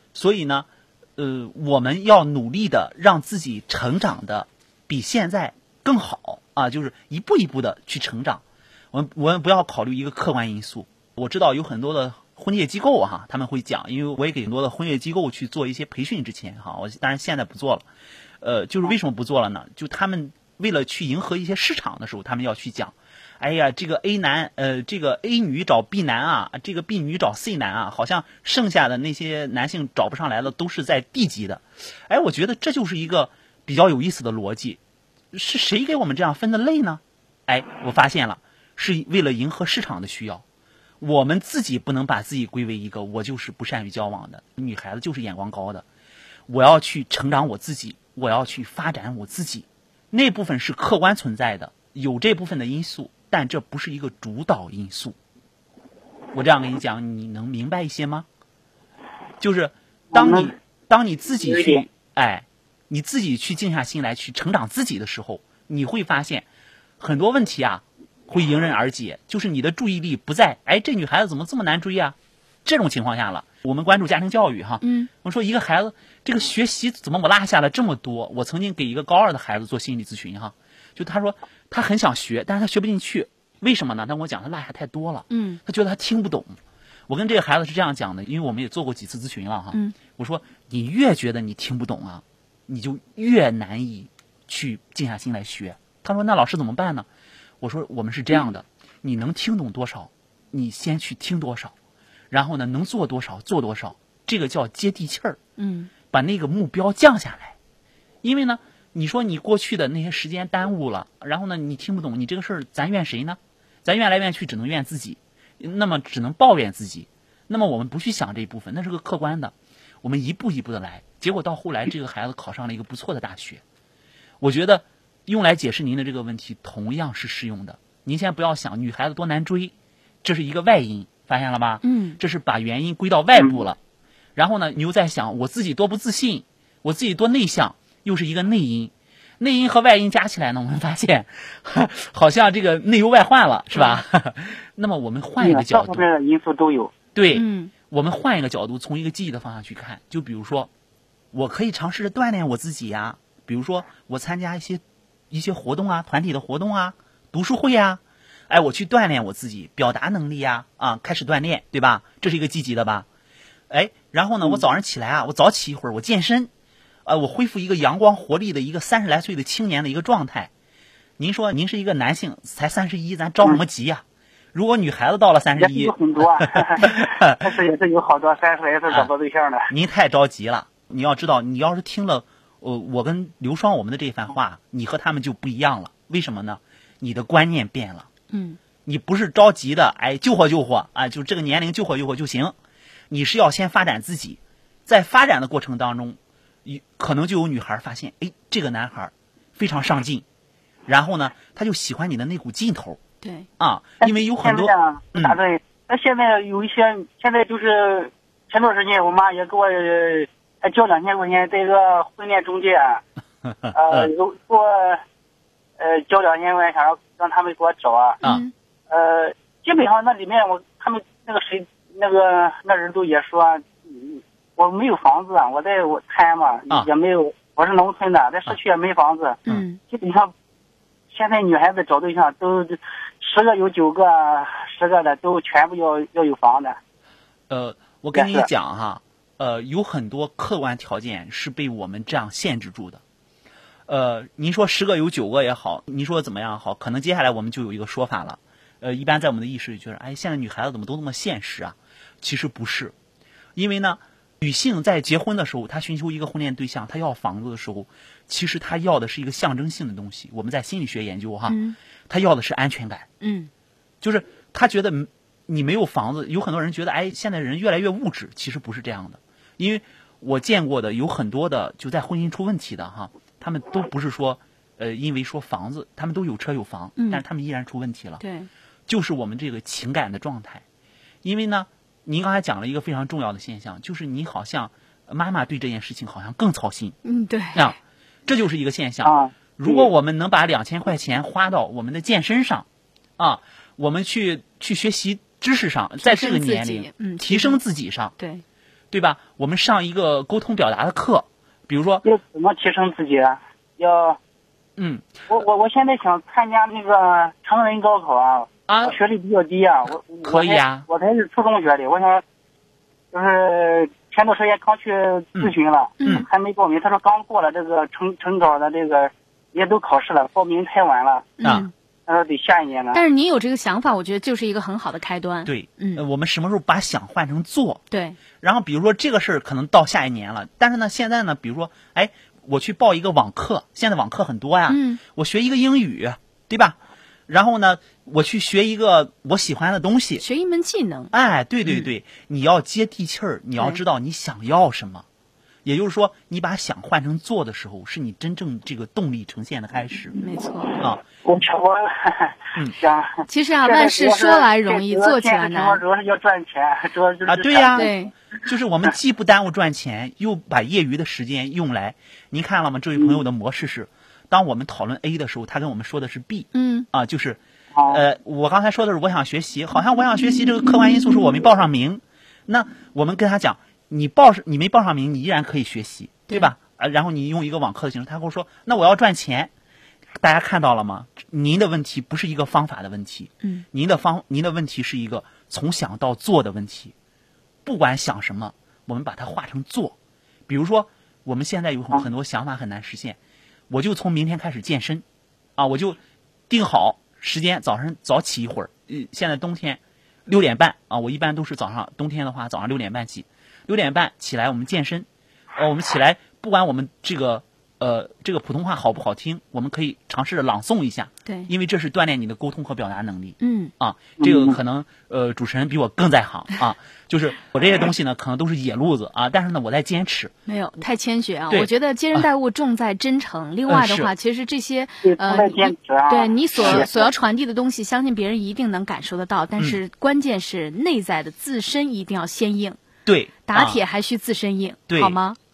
所以呢，呃，我们要努力的让自己成长的比现在更好啊，就是一步一步的去成长。我们我们不要考虑一个客观因素。我知道有很多的婚介机构哈、他们会讲，因为我也给很多的婚介机构去做一些培训。之前哈、我当然现在不做了，呃，就是为什么不做了呢？就他们为了去迎合一些市场的时候，他们要去讲，哎呀，这个 A 男，呃，这个 A 女找 B 男啊，这个 B 女找 C 男啊，好像剩下的那些男性找不上来的都是在 D 级的，哎，我觉得这就是一个比较有意思的逻辑，是谁给我们这样分的类呢？哎，我发现了，是为了迎合市场的需要。我们自己不能把自己归为一个我就是不善于交往的女孩子，就是眼光高的。我要去成长我自己，我要去发展我自己，那部分是客观存在的，有这部分的因素，但这不是一个主导因素。我这样跟你讲，你能明白一些吗？就是当你嗯当你自己有一去点哎，你自己去静下心来去成长自己的时候，你会发现很多问题啊会迎刃而解，就是你的注意力不在哎这女孩子怎么这么难追啊这种情况下了。我们关注家庭教育哈，嗯我说一个孩子这个学习怎么我落下了这么多？我曾经给一个高二的孩子做心理咨询哈，就他说他很想学，但是他学不进去，为什么呢？他跟我讲他落下太多了，嗯他觉得他听不懂。我跟这个孩子是这样讲的，因为我们也做过几次咨询了哈，嗯我说你越觉得你听不懂啊，你就越难以去静下心来学。他说那老师怎么办呢？我说我们是这样的，你能听懂多少，你先去听多少，然后呢能做多少做多少，这个叫接地气儿。嗯把那个目标降下来，因为呢，你说你过去的那些时间耽误了，然后呢，你听不懂，你这个事儿咱怨谁呢？咱怨来怨去只能怨自己，那么只能抱怨自己，那么我们不去想这一部分，那是个客观的，我们一步一步的来，结果到后来这个孩子考上了一个不错的大学，我觉得用来解释您的这个问题同样是适用的。您先不要想女孩子多难追，这是一个外因，发现了吧？嗯这是把原因归到外部了。然后呢，你又在想我自己多不自信，我自己多内向，又是一个内因。内因和外因加起来呢，我们发现 好像这个内忧外患了，是吧？ 那么我们换一个角各度，啊方面的因素都有。对，嗯我们换一个角度，从一个积极的方向去看，就比如说，我可以尝试着锻炼我自己呀、比如说我参加一些一些活动啊，团体的活动啊，读书会呀、哎，我去锻炼我自己表达能力呀、啊，开始锻炼，对吧？这是一个积极的吧？哎，然后呢，我早上起来啊，我早起一会儿，我健身，啊，我恢复一个阳光活力的一个三十来岁的青年的一个状态。您说您是一个男性，才三十一，咱着什么急呀、如果女孩子到了三也十是一有，很多 啊，但是也是有好多三十来岁找不到对象的。您太着急了。你要知道，你要是听了呃我跟刘双我们的这番话，你和他们就不一样了。为什么呢？你的观念变了，嗯你不是着急的，哎，救火救火啊，就这个年龄救火救火就行。你是要先发展自己，在发展的过程当中，一可能就有女孩发现，哎，这个男孩非常上进，然后呢，他就喜欢你的那股劲头对啊，因为有很多 嗯现在啊不打断，那现在有一些，现在就是前段时间我妈也给我呃还交两千块钱，在一个婚恋中介，啊呃，嗯有给我呃交两千块钱，想让让他们给我找啊，啊嗯呃，基本上那里面我他们那个谁那个那人都也说啊，嗯我没有房子啊，我在我泰安嘛啊，也没有，我是农村的，在市区也没房子，嗯基本上现在女孩子找对象都十个有九个，十个的都全部要要有房的。呃，我跟你也是讲哈，呃，有很多客观条件是被我们这样限制住的。呃，您说十个有九个也好，您说怎么样也好，可能接下来我们就有一个说法了。呃，一般在我们的意识里觉得，哎，现在女孩子怎么都那么现实啊？其实不是，因为呢，女性在结婚的时候，她寻求一个婚恋对象，她要房子的时候，其实她要的是一个象征性的东西。我们在心理学研究哈，嗯她要的是安全感。嗯就是他觉得嗯你没有房子，有很多人觉得，哎，现在人越来越物质，其实不是这样的。因为我见过的有很多的就在婚姻出问题的哈，他们都不是说，呃，因为说房子，他们都有车有房，嗯但是他们依然出问题了。对就是我们这个情感的状态。因为呢，您刚才讲了一个非常重要的现象，就是你好像呃妈妈对这件事情好像更操心嗯对啊，这就是一个现象。啊，如果我们能把两千块钱花到我们的健身上，啊，我们去去学习知识上，在这个年提升自龄己，嗯提升自己上，对对吧？我们上一个沟通表达的课，比如说，要怎么提升自己啊？要嗯我我我现在想参加那个成人高考啊，啊我，学历比较低啊，我可以啊我才我才是初中学历，我想就是前段时间刚去咨询了，嗯还没报名，他说刚过了这个成成考的这个，也都考试了，报名太晚了，嗯啊，他说得下一年了。但是你有这个想法，我觉得就是一个很好的开端。对，嗯呃我们什么时候把想换成做？对然后比如说这个事儿可能到下一年了，但是呢，现在呢，比如说，哎，我去报一个网课，现在网课很多呀，嗯我学一个英语，对吧？然后呢，我去学一个我喜欢的东西，学一门技能，哎，对对嗯对，你要接地气儿，你要对知道你想要什么，也就是说，你把想换成做的时候，是你真正这个动力呈现的开始没错。啊。我我嗯 想其实啊，现在万事主要说是来容易，这做起现来实情况难。主要是要赚钱，主要就是啊对呀赚钱对，就是我们既不耽误赚钱，又把业余的时间用来。您看了吗？这位朋友的模式是，当我们讨论 A 的时候，他跟我们说的是 B 嗯，啊，就是哦呃，我刚才说的是我想学习，好像我想学习这个客观因素是我没报上名。那我们跟他讲，你报上你没报上名，你依然可以学习，对吧？啊，然后你用一个网课的形式，他跟我说，那我要赚钱。大家看到了吗？您的问题不是一个方法的问题，嗯，您的方您的问题是一个从想到做的问题。不管想什么，我们把它化成做。比如说，我们现在有很很多想法很难实现，我就从明天开始健身，啊，我就定好时间，早上早起一会儿。呃，现在冬天六点半啊，我一般都是早上，冬天的话早上六点半起，六点半起来我们健身，呃，我们起来不管我们这个呃这个普通话好不好听，我们可以尝试着朗诵一下，对，因为这是锻炼你的沟通和表达能力。嗯，啊，这个可能呃主持人比我更在行啊，就是我这些东西呢可能都是野路子啊，但是呢我在坚持，没有太谦虚啊。对嗯我觉得接人待物重在真诚。另外的是话，其实这些对呃重在，你坚持啊对你所是所要传递的东西，相信别人一定能感受得到。但嗯是关键是内在的自身一定要先硬，对，打啊铁还需自身硬，对好吗？